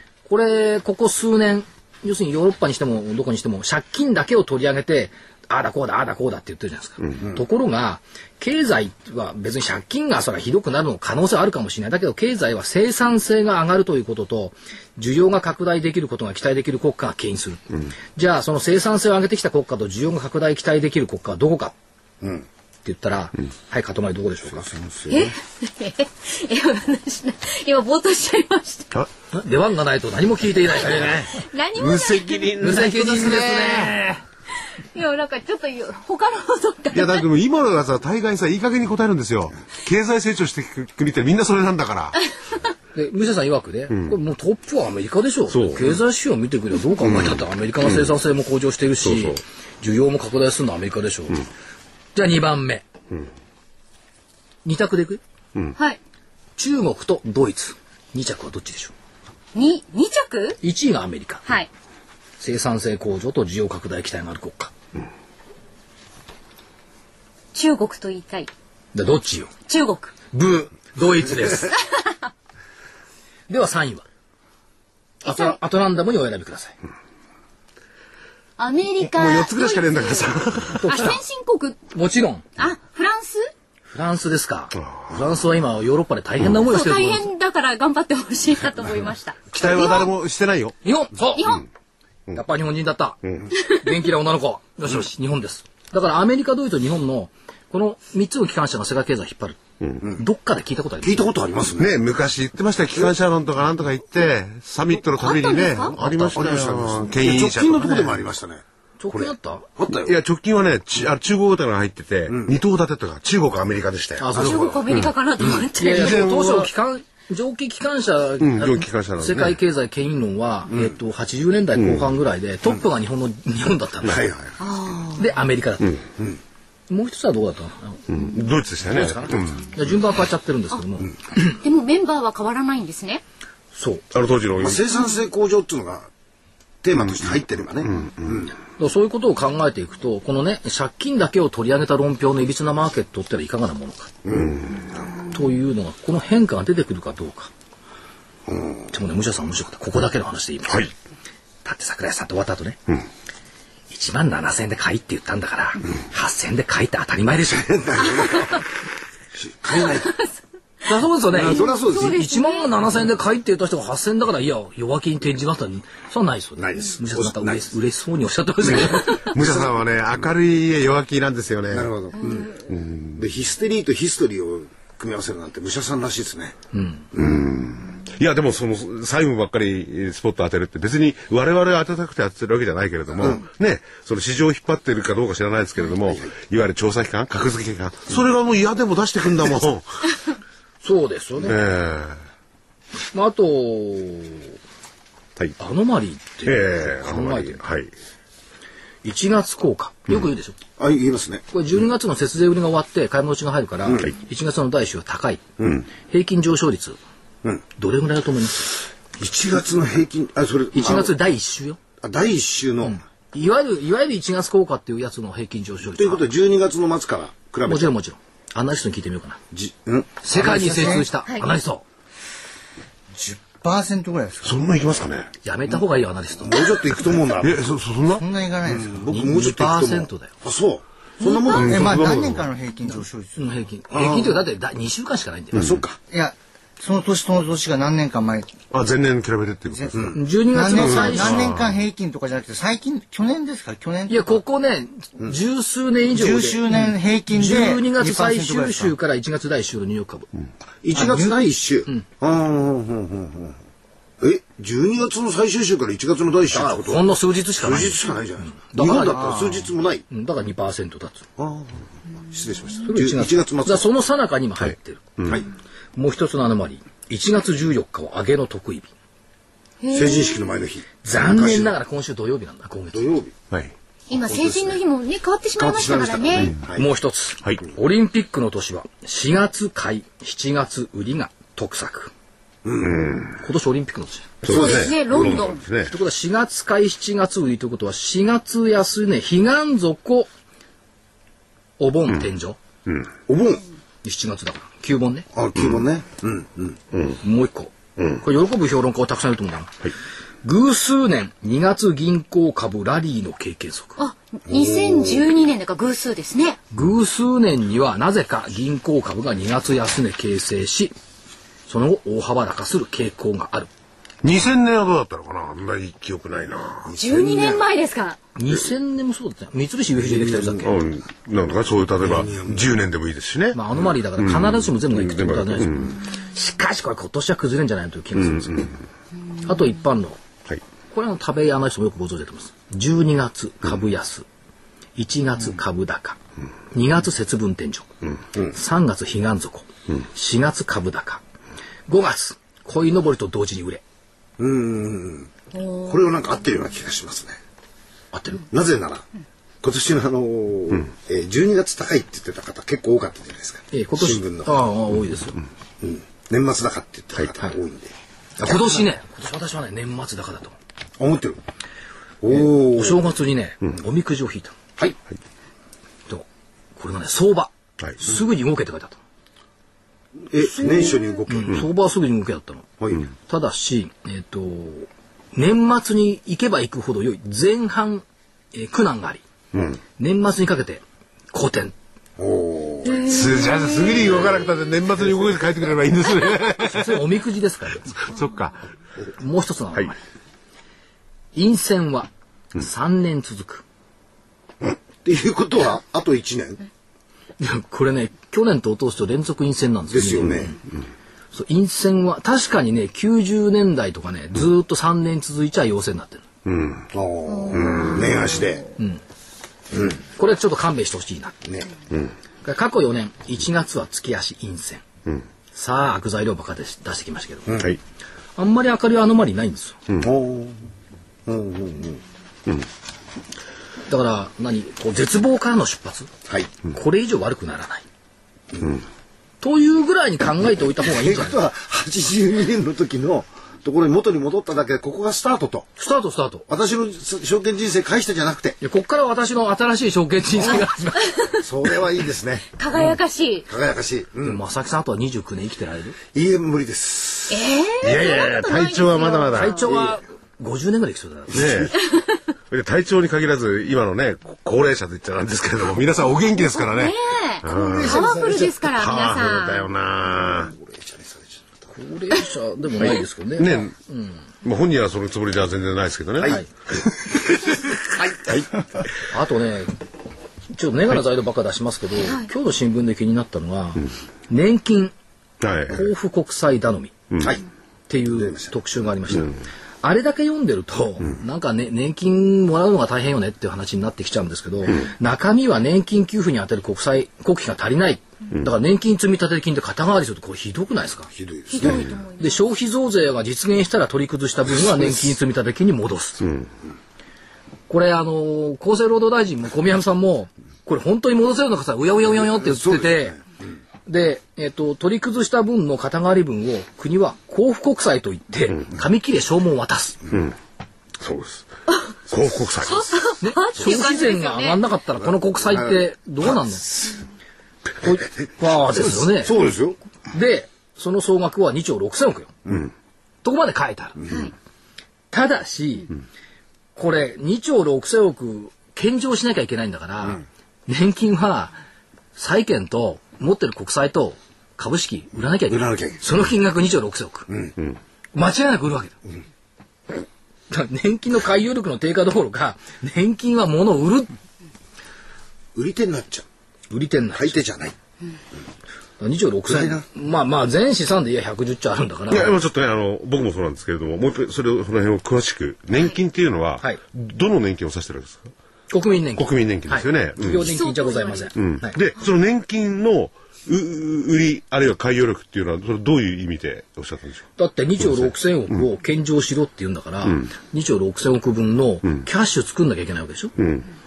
これここ数年要するにヨーロッパにしてもどこにしても借金だけを取り上げてああだこうだああだこうだって言ってるじゃないですか。ところが経済は別に借金がそれはひどくなるの可能性はあるかもしれない。だけど経済は生産性が上がるということと需要が拡大できることが期待できる国家が牽引する。じゃあその生産性を上げてきた国家と需要が拡大期待できる国家はどこかうん。って言ったら、はい、塊どこでしょうか？え？今私今ぼーっとしちゃいましたあ？出番がないと何も聞いていないからね。何も無責任無責任ですね。いやなんかちょっと他のことかいや、だけど今のがさ、大概さ、いい加減に答えるんですよ。経済成長していく国ってみんなそれなんだから。で、武者さん曰くね、これもうトップはアメリカでしょ。そう経済指標を見てくればどう考えたってアメリカの生産性も向上しているし、そう需要も拡大するのはアメリカでしょ。じゃあ2番目。二択でいく？はい中国とドイツ。2着はどっちでしょに二着？う ?1 位がアメリカ。はい生産性向上と需要拡大期待がある国家。中国と言いたいで、どっちよ？中国ブー、ドイツです。では3位は？アトラアトランダムにお選びください。アメリカもう4つぐらいしかねえんだからさ。あ先進国？もちろん、あフランス？フランスですか。フランスは今ヨーロッパで大変な思いをしてると思います。変だから頑張ってほしいなと思いました期待は誰もしてないよ。日本そう日本やっぱり日本人だった。元気な女の子。よしよし、日本です。だからアメリカ、ドイツ、日本の、この3つの機関車が世界経済を引っ張る。どっかで聞いたことあります？聞いたことありますね。ね昔言ってましたよ機関車論とかなんとか言って、サミットのためにね、あありましたありましたよ。ね。牽引直車とかね近のとこでもありましたね。直近あった？あったよい。や、直近はね、ちあ中国型が入ってて、二頭立てとか、中国、アメリカでしたよ。あ、中国アメリカかなと思って。いやいや、でも当初機関、蒸気機関車、ん蒸気機関車世界経済牽引論は、えっと、80年代後半ぐらいで、トップが日本の、日本だったんだ。はいはい。で、アメリカだった。もう一つはどこだった？のうんドイツでしたよね。いや順番変わっちゃってるんですけども、でもメンバーは変わらないんですね。そう。あの当時の、まあ、生産性向上っていうのがテーマとして入ってればね。そういうことを考えていくと、このね、借金だけを取り上げた論評のいびつなマーケットってのはいかがなものか。というのが、この変化が出てくるかどうか。でもね、武者さん面白かった。ここだけの話でいいの。はい。だって桜井さんと終わった後ね、1万7000円で買いって言ったんだから、8000円で買いって当たり前でしょ。買えない。だそうですよね。そりゃそうですよ1万7000円で買いって言った人が8000円だから、いや、弱気に転じがあったら、それはないですよね。ないです武者さんなん嬉しそうにおっしゃってましたけど。武者さんはね、明るい弱気なんですよね。なるほど。うんで、ヒステリーとヒストリーを組み合わせるなんて武者さんらしいですね。いや、でもその、債務ばっかりスポット当てるって別に我々は当てたくて当ててるわけじゃないけれども、ね、その市場を引っ張ってるかどうか知らないですけれども、いわゆる調査機関、格付け機関、それがもう嫌でも出してくんだもん。そうですよね。えまあ、あと、えはい。アノマリーってええ考えてみるはい。1月効果。よく言うでしょ？あ、言いますね。これ12月の節税売りが終わって買い戻しが入るから、1月の第1週は高い。平均上昇率、うんどれぐらいだと思います？1月の平均、あ、それ、?1 月第1週よ。あ第1週の、いわゆる、いわゆる1月効果っていうやつの平均上昇率。ということで12月の末から比べて。もちろんもちろん。アナリストに聞いてみようかな。じん？世界に精通したはいアナリスト。10%ぐらいですか？そんないきますかね？やめた方がいいよ、アナリスト。もうちょっといくと思うんだ。え、そ、そんな？そんないかないですか、僕もうちょっといくと思う。2%だよ。あ、そう。そんなもんだ。えまあ何年間の平均上昇率、うん平均。平均っていうかだってだ2週間しかないんだよ。あ、そうか。いやその年その年が何年間前あ、前年に比べてっていうことですね。12月何年間の最初。何年間平均とかじゃなくて最近去年ですか？去年いや、ここね、十数年以上で。10周年平均で12月最2%ぐらい終週から1月第1週のニューヨーク株。1月第1週。ああ、うんうんうんうん。え、12月の最終週から1月の第1週ってこと？ほんの数日しかない。数日しかないじゃないですか。だから日本だったら数日もない。うんだから2%だと。ああ、失礼しました。それを1月末。その最中に今入ってる。はい。もう一つのアノマリー。1月14日は上げの得意日。成人式の前の日。残念ながら今週土曜日なんだ、今月。土曜日。はい。今成人の日もね変わってしまいましたからね。はい。もう一つ。はいオリンピックの年は4月買い、7月売りが得策。今年オリンピックの年。そうですねロンドンですねということは4月買い、7月売りということは4月安値、彼岸底、お盆天井。お盆。7月だから。9本ね。あ、基本ね。うん、うん。もう一個。これ喜ぶ評論家はたくさんいると思うんだな。偶数年2月銀行株ラリーの経験則。あ、2012年だから偶数ですね。偶数年にはなぜか銀行株が2月安値形成し、その後大幅高する傾向がある。2000年はどうだったのかな？あんまり記憶ないな。12年前ですか。2000年もそうだった。よ。三菱 UFJ できたやつだっけ、うん。なんとかそういう、例えば、10年でもいいですしね。まあ、アノマリーだから必ずしも全部がいくってことはないです。けど、しかしこれ今年は崩れるんじゃないという気がするんですよ、あと一般の、はい。これは食べ屋の人もよくご存知だと思います。12月株安、1月株高、2月節分天井、3月彼岸底、4月株高、5月鯉のぼりと同時に売れ。これはなんか合ってるような気がしますね。合ってる？なぜなら、今年のあのーえー12月高いって言ってた方結構多かったじゃないですか。ええ今年？新聞のああ、多いですよ。うん年末高って言ってた方が多いんで。今年ね、今年私はね、年末高だと思ってる？おお。お正月にね、おみくじを引いた。はい。とこれがね、相場。はいすぐに動けって書いてあったえ、年初に動く。の？相場はすぐに動けだったの。はい。ただし、えっ、と、年末に行けば行くほど良い。前半、えー苦難があり、年末にかけて好転。おじゃあすぐに動かなくたって年末に動いて帰ってくればいいんですね。それおみくじですから。そっか。もう一つの、はい、陰線は3年続く。っていうことは、あと1年？いやこれね、去年と一昨年と連続陰線なんですよ。ですよね。そう陰線は確かにね、90年代とかね、ずーっと3年続いちゃ陽性になってる。ああ、年足で。これちょっと勘弁してほしいな。ね。過去4年、1月は月足陰線。さあ、悪材料ばっかで出してきましたけど、はい。あんまり明るいアノマリーないんですよ。おーうんうんうん。だから、何こう絶望からの出発？はい。これ以上悪くならない。というぐらいに考えておいた方がいいんじゃない？ということは、82年の時のところに元に戻っただけで、ここがスタートと。スタートスタート。私の証券人生返したじゃなくて、いやこっから私の新しい証券人生が始まる。それはいいですね。輝かしい。輝かしい。うん。正木さんあとは29年生きてられる？いいえ、無理です。いやいやいや、体調はまだまだ。体調は50年ぐらい生きそうだな。ねえ。で 体調に限らず、今のね、高齢者と言っちゃなんですけれども、皆さんお元気ですからね。パワフルですから、パ皆ワフルだよさん。な高齢者でもないですけどね。ねまあ本人はそのつもりでは全然ないですけどね。はい。あとね、ちょっとネガな材料ばっか出しますけど、今日の新聞で気になったのは、年金はい。交付国債頼みっはい。ていう特集がありました。あれだけ読んでると、なんかね、年金もらうのが大変よねっていう話になってきちゃうんですけど、中身は年金給付に充てる国債、国費が足りない。だから年金積立金で肩代わりするとこれひどくないですか？ひどいですね。で消費増税が実現したら取り崩した分は年金積立金に戻す、これあの厚生労働大臣も小宮山さんもこれ本当に戻せるのかさうやうやうやうやって言っててで、えっと取り崩した分の肩代わり分を国は交付国債といって紙切れ証文を渡す、そうです。広告債です。ね、消費税が上がんなかったらこの国債ってどうなんの？こいわあですよね。そうです。よ。で、その総額は2兆6000億よ。とこまで書いてある。ただし、これ2兆6000億献上しなきゃいけないんだから、年金は債券と持ってる国債と株式売らなきゃいけない。売らなきゃいけないその金額2兆6000億。間違いなく売るわけだ。だ年金の回遊力の低下どころか、年金は物を売る。売り手になっちゃう。売り手になる買い手じゃない。2兆売ら6000なまあまあ全資産でいや110兆あるんだから。いや、今ちょっとね、あの、僕もそうなんですけれども、もう一回、それを、その辺を詳しく、年金っていうのは、はいどの年金を指してるんですか？国民年金。国民年金ですよね。企業年金じゃございません。はい。で、その年金の、うう売り、あるいは海洋力っていうのは、それどういう意味でおっしゃったんでしょだって2兆6000億を献上しろって言うんだから、2兆6000億分のキャッシュ作んなきゃいけないわけでしょ、そ